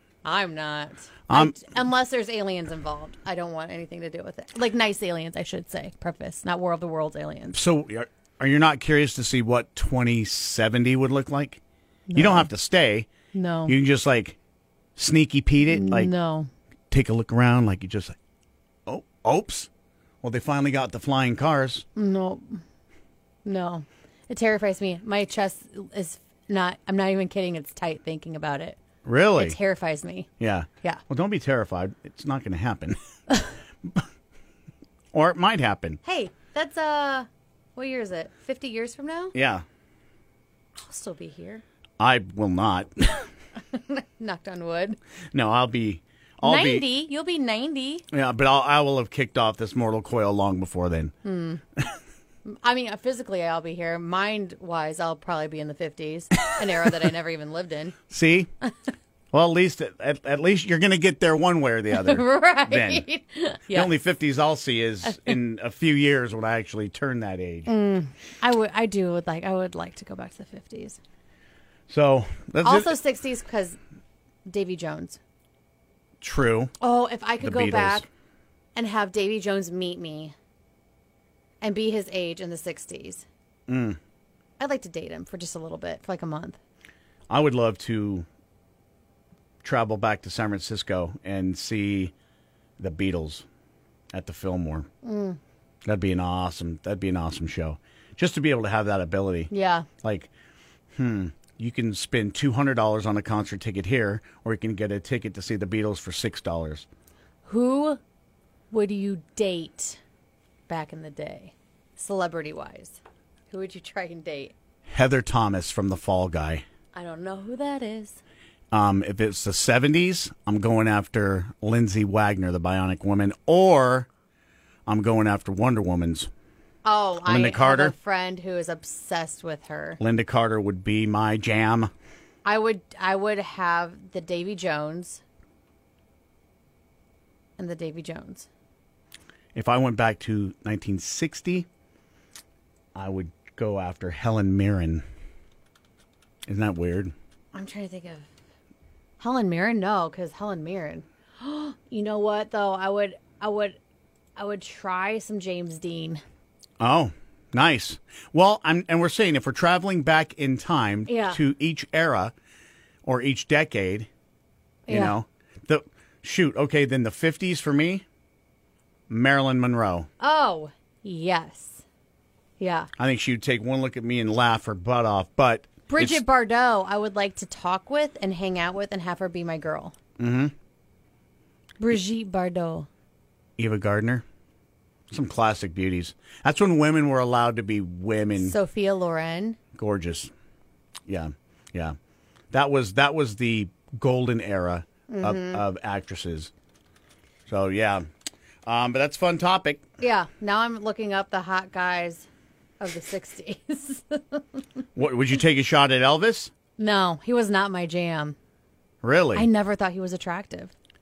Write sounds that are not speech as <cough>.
I'm not. Um, Unless there's aliens involved, I don't want anything to do with it. Like nice aliens, I should say. Preface, not War of the Worlds aliens. so are- are you not curious to see what 2070 would look like? You don't have to stay. No, You can just like sneaky peek it, like no. take a look around, like you just like, oh, oops. Well, they finally got the flying cars. No, no, it terrifies me. My chest is not. I'm not even kidding. It's tight thinking about it. Really? It terrifies me. Yeah. Yeah. Well, don't be terrified. It's not going to <laughs> happen. or it might happen. Hey, that's uh, what year is it? Fifty years from now, Yeah. I'll still be here. I will not. <laughs> Knocked on wood. no, I'll be. I'll be. ninety. You'll be ninety. Yeah, but I'll, I will have kicked off this mortal coil long before then. Hmm. I mean, uh, physically, I'll be here. Mind wise, I'll probably be in the fifties, an era that I never even lived in. <laughs> See? well, at least at, at least you're going to get there one way or the other. <laughs> Right. Then the Yeah. only 50s I'll see <laughs> is in a few years when I actually turn that age. Mm. I would. I do would like. I would like to go back to the fifties. So that's Also it. sixties because Davy Jones. true. Oh, if I The could go Beatles. back and have Davy Jones meet me and be his age in the 60s. Mm. I'd like to date him for just a little bit, for like a month. I would love to travel back to San Francisco and see the Beatles at the Fillmore. That'd be an awesome. That'd be an awesome show. Just to be able to have that ability. Yeah. Like, hmm, you can spend two hundred dollars on a concert ticket here, or you can get a ticket to see the Beatles for six dollars. Who would you date back in the day, celebrity wise? Who would you try and date? Heather Thomas from The Fall Guy. I don't know who that is. Um, if it's the '70s, I'm going after Lindsay Wagner, the Bionic Woman, or I'm going after Wonder Woman's. Oh, I Linda have Carter? a friend who is obsessed with her. Linda Carter would be my jam. I would I would have the Davy Jones and the Davy Jones. If I went back to 1960, I would go after Helen Mirren. Isn't that weird? I'm trying to think of Helen Mirren. No, because Helen Mirren. <gasps> you know what though? I would, I would, I would try some James Dean. Oh, nice. Well, I'm, and we're saying if we're traveling back in time Yeah. to each era or each decade, you Yeah. know, the shoot. Okay, then the 50s for me, Marilyn Monroe. Oh Yes. Yeah. I think she would take one look at me and laugh her butt off. But Bridget it's- Bardot, I would like to talk with and hang out with and have her be my girl. Mm-hmm. Brigitte Bardot. Eva Gardner, some classic beauties. That's when women were allowed to be women. Sophia Loren. Gorgeous. Yeah, yeah. That was that was the golden era of, of actresses. So yeah, um, but that's a fun topic. Yeah. Now I'm looking up the hot guys of the 60s. What, would you take a shot at Elvis? <laughs> no, he was not my jam. Really? I never thought he was attractive.